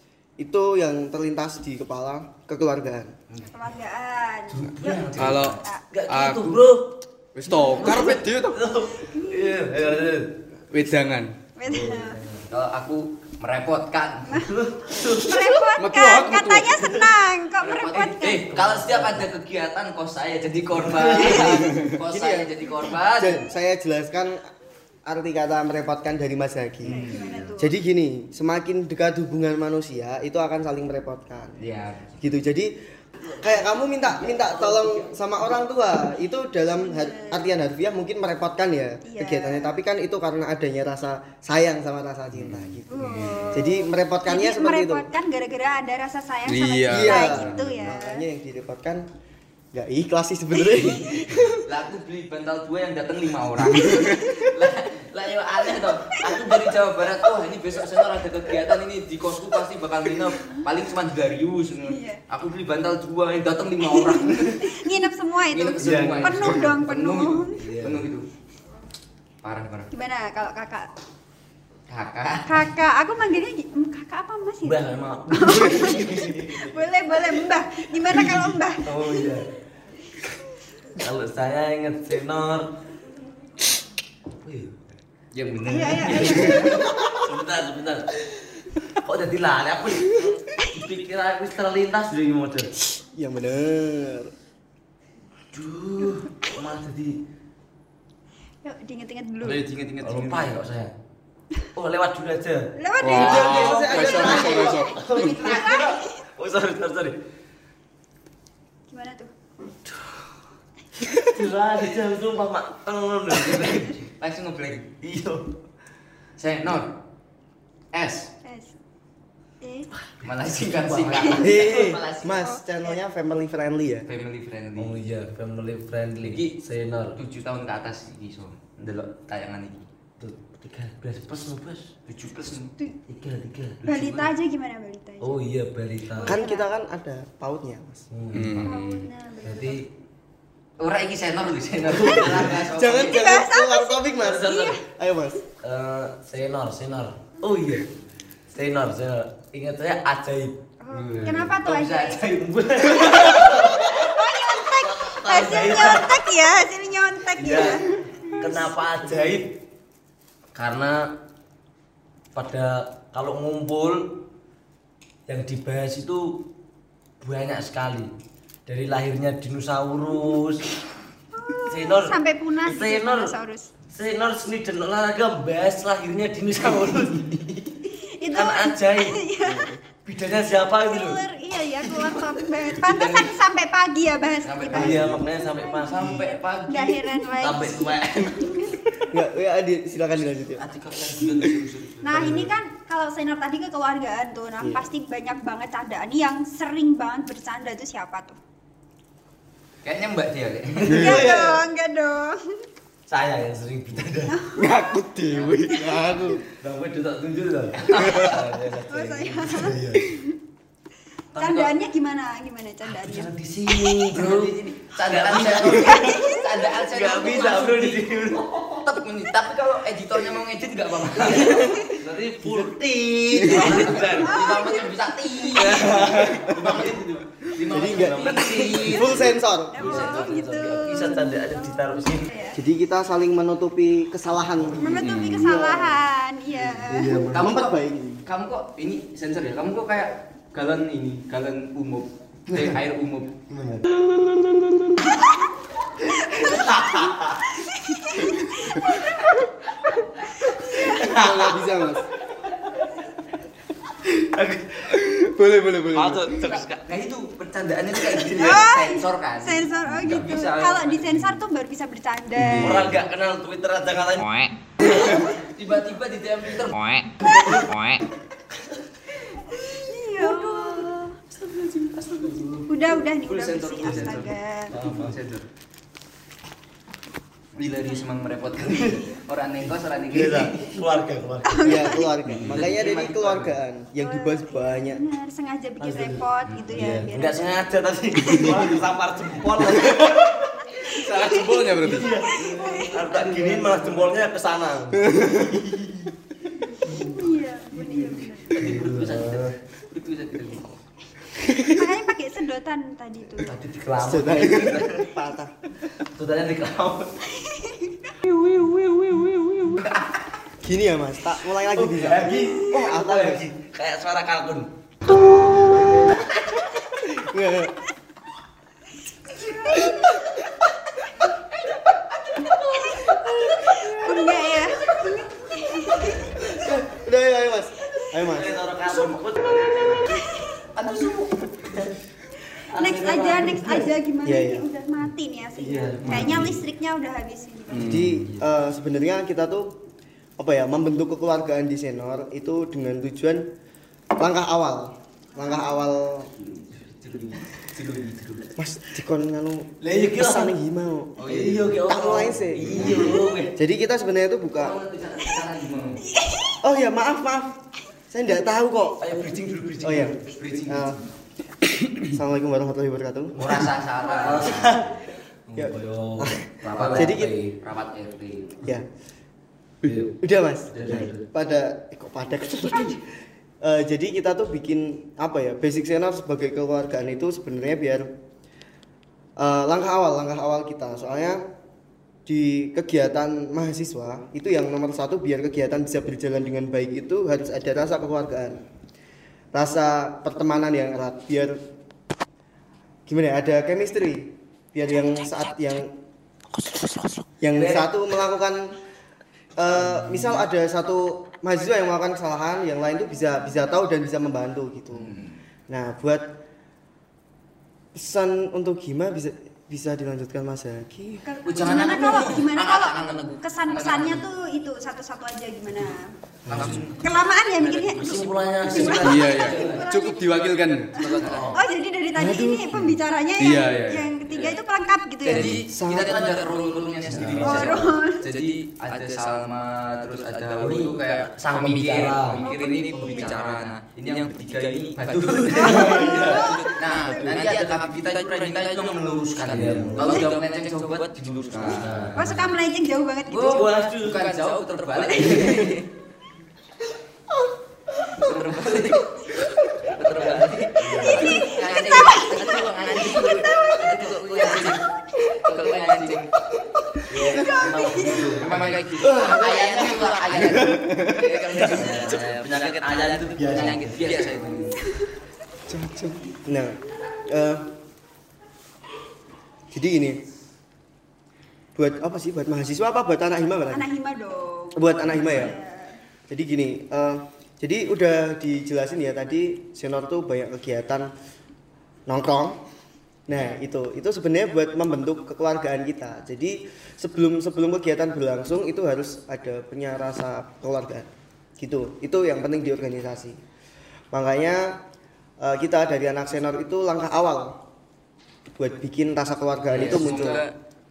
itu yang terlintas di kepala kekeluargaan. Kekeluargaan. Yuk. Kalau Gak gitu, aku Bro. wis tokar video to. Iya, iya, iya. Wedangan. Beda. Kalau aku merepotkan. merepotkan Metuak, metuak. katanya senang kok merepotkan Eh, kalau setiap ada kegiatan kos saya jadi korban. Iya. Kos ya. saya jadi korban. Ja- saya jelaskan arti kata merepotkan dari Mas Hagi. gimana tuh Jadi gini, semakin dekat hubungan manusia itu akan saling merepotkan. Ya. gitu jadi kayak kamu minta minta tolong sama orang tua itu dalam har- artian harfiah mungkin merepotkan ya Iya. kegiatannya tapi kan itu karena adanya rasa sayang sama rasa cinta gitu Oh. jadi merepotkannya Jadi seperti itu merepotkan gara-gara ada rasa sayang sama Iya. cinta iya gitu ya makanya yang direpotkan nggak ikhlas sih sebenarnya Lah aku beli bantal dua yang datang lima orang. lah, lah yo aneh toh. Aku dari Jawa Barat, wah ini besok saya ada kegiatan ini di kosku pasti bakal nginep. Paling cuma Darius. Iya. Aku beli bantal dua yang datang lima orang. nginep semua itu Nginep semua. Iya. penuh dong penuh Penuh, itu. penuh itu. Parah parah. gimana kalau kakak Kakak. kakak aku manggilnya gi- mm, kakak apa mas ya Mbah emang. boleh boleh mbah gimana kalau mbah Oh iya. Kalau saya ingat senor. Wih, Ya bener. ayo ayo ayo sebentar, sebentar. Kok jadi lali aku? Pikir aku terlintas dari model. yang Iya, bener Duh, malah jadi yuk diinget-inget dulu Boleh diinget-inget lupa ya kok saya. Oh, lewat dulu aja. lewat Wah, dari jauh besok besok besok. Oh, sorry, sorry, sorry. gimana tuh Jelas, jam sumpah, Mak. Tolong, tolong. Langsung ngeblank. Iya. Senor. S. S E Malah singkat singkat. Iya, Hei, Malah singkat. mas channelnya family friendly ya Family friendly. Oh iya, family friendly. Iki senor. 7 tahun ke atas iki so. Ndelok tayangan iki. Tuh, 13 plus no, Oh, Bos. 7 plus. Tu- 3 3. balita aja gimana balita aja Oh iya, balita. kan kita kan ada pautnya mas Hmm. Nah, Jadi Ora iki senor lho, senor. Ini jangan jangan bahas apa Iya, keluar topik mas Sorry, sorry. ayo mas eh senor, senor. Oh iya. Senor, senor. Ingat saya ajaib. Oh, kenapa tuh Bisa aja ajaib. Iya. Oh nyontek, hasil nyontek ya, hasil nyontek ya. Iya. Kenapa ajaib? Karena pada kalau ngumpul yang dibahas itu banyak sekali. Dari lahirnya dinosaurus. Senor Sampai punah gitu Senor. dinosaurus. Senor seni dan olahraga bahas lahirnya dinosaurus. Itu kan ajaib. Bidanya siapa gitu loh. keluar, iya ya keluar topik banget. Pantesan sampai pagi ya bahas Sampai kita. pagi. Iya, maknanya sampai pas Sampai pagi. Nggak heran lagi. sampai tua. nggak ya di- silakan dilanjut ya Adik kalian bilang disuruh-suruh. Nah ini kan kalau senior tadi kekeluargaan tuh, nah pasti banyak banget candaan Ini yang sering banget bercanda tuh siapa tuh? Kayaknya Mbak dia. Dek. Enggak dong, enggak dong. Saya yang sering bidana. ngaku dewi ngaku Bang Wed tak tunjuk loh. Oh saya. Iya. Candaannya gimana? Gimana candaannya? Jangan di sini, Bro. Di sini. Candaan saya. Candaan saya. Gak bisa, Bro, di sini. Tetep ini. Tapi kalau editornya mau ngedit enggak apa-apa. Nanti full ti. Lima menit bisa ti. Lima menit gitu. Lima Jadi menit, nggak- lima Iya. menit. full sensor Oh gitu. Bisa tanda ada ditaruh sini. Iya. jadi kita saling menutupi kesalahan Menutupi kesalahan, iya. Kamu kok memperbaiki. Kamu kok ini sensor ya? Kamu kok kayak Iya. galon ini, galon umum. Eh, air umum. Kalau nggak bisa mas. boleh boleh boleh Nah itu percandaannya tuh kayak gini Oh, sensor kan. sensor oh Nggak gitu bisa. kalau disensor tuh baru bisa bercanda Orang gak kenal Twitter aja ngatain Tiba-tiba di DM Twitter iya udah udah nih Full udah sensor, bersih full sensor. astaga Itu full sensor. Bila dia semang merepotkan orang nengkos orang nengkos. Iya. keluarga keluarga. Iya keluarga. Makanya dari keluargaan yang dibahas banyak. benar sengaja bikin repot gitu ya biar Iya, Enggak sengaja tadi. Orang kesampar jempol. salah jempolnya berarti Harus tak gini malah jempolnya ke sana. iya bener, iya, bener. Itu sakit. Itu sakit. makanya pakai sedotan tadi tuh Tadi di kelamun. Sudah patah. Sudahnya di kelamun. Gini ya mas. Tak mulai lagi bisa. Lagi. Oh apa lagi? lagi. Kayak suara kalkun. Iya, enggak ya Udah ayo, ayo mas. Ayo mas. Kayak suara kalkun. next aja next aja gimana Iya, nih iya. udah mati nih ya sih kayaknya listriknya udah habis ini Jadi Hmm. eh, sebenarnya kita tuh apa ya membentuk kekeluargaan di Senor itu dengan tujuan langkah awal, langkah awal. Mas dikon nganu Lah, iya, kira. pesan yang gimau. Oh, Iya, oke. Tak mulai sih. Iya, oke. Jadi kita sebenarnya itu buka. Oh ya maaf maaf, saya nggak tahu kok. Ayo bridging dulu bridging. Oh ya. Eh, Oh. Assalamualaikum warahmatullahi wabarakatuh. Murah sasaran. Ya. Oh. Ayo. Jadi RT. Rapat RT. Ya. Iya. Udah mas. Udah, udah, udah. Pada eh, kok pada keterusan? Eh, jadi kita tuh bikin apa ya basic senior sebagai kekeluargaan itu sebenarnya biar eh, langkah awal langkah awal kita soalnya di kegiatan mahasiswa itu yang nomor satu biar kegiatan bisa berjalan dengan baik itu harus ada rasa kekeluargaan rasa pertemanan yang erat biar gimana ya, ada chemistry biar yang saat yang yang satu melakukan eh, misal ada satu mahasiswa yang melakukan kesalahan yang lain tuh bisa bisa tahu dan bisa membantu gitu nah buat pesan untuk Gima bisa bisa dilanjutkan Mas Haki Ke- Oh, jangan gimana aku kalau dulu. gimana Anak, kalau anak, anak. kesan-kesannya tuh itu satu-satu aja gimana Langsung kelamaan ya mikirnya Kesimpulannya iya iya cukup diwakilkan oh jadi dari tadi ini pembicaranya yang, Iya, iya, iya. yang ketiga itu pelengkap gitu ya Jadi kita Sangat tuh ada role-role-nya sendiri. Oh, Jadi, role. Jadi ada Salma, terus ada Uli itu kayak sang pemikir, pembicara. pemikir ini pembicara. Nah, ini yang bertiga ini batu. Nah, nanti ada kakak kita itu Renita itu yang Iya, meluruskan. Nah. Kalau udah melenceng jauh banget diluruskan. oh suka melenceng jauh banget gitu Oh, bukan jauh terbalik. Terbalik. Terbalik. Ini ketawa. Ketawa. Ketawa. Memang kayak gitu. Ayahnya itu lah, ayahnya. Kayak gitu. Penyakit ayah itu penyakit biasa itu. nah eh, jadi ini buat apa sih buat mahasiswa apa buat anak Hima berarti? anak hima dong buat anak hima ya. Jadi gini, eh, jadi udah dijelasin ya tadi senor tuh banyak kegiatan nongkrong. Nah itu itu sebenarnya buat membentuk kekeluargaan kita. Jadi sebelum sebelum kegiatan berlangsung itu harus ada punya rasa keluarga. Gitu. Itu yang penting di organisasi. Makanya eh, kita dari anak senor itu langkah awal buat bikin rasa keluargaan Iya, itu muncul. Semoga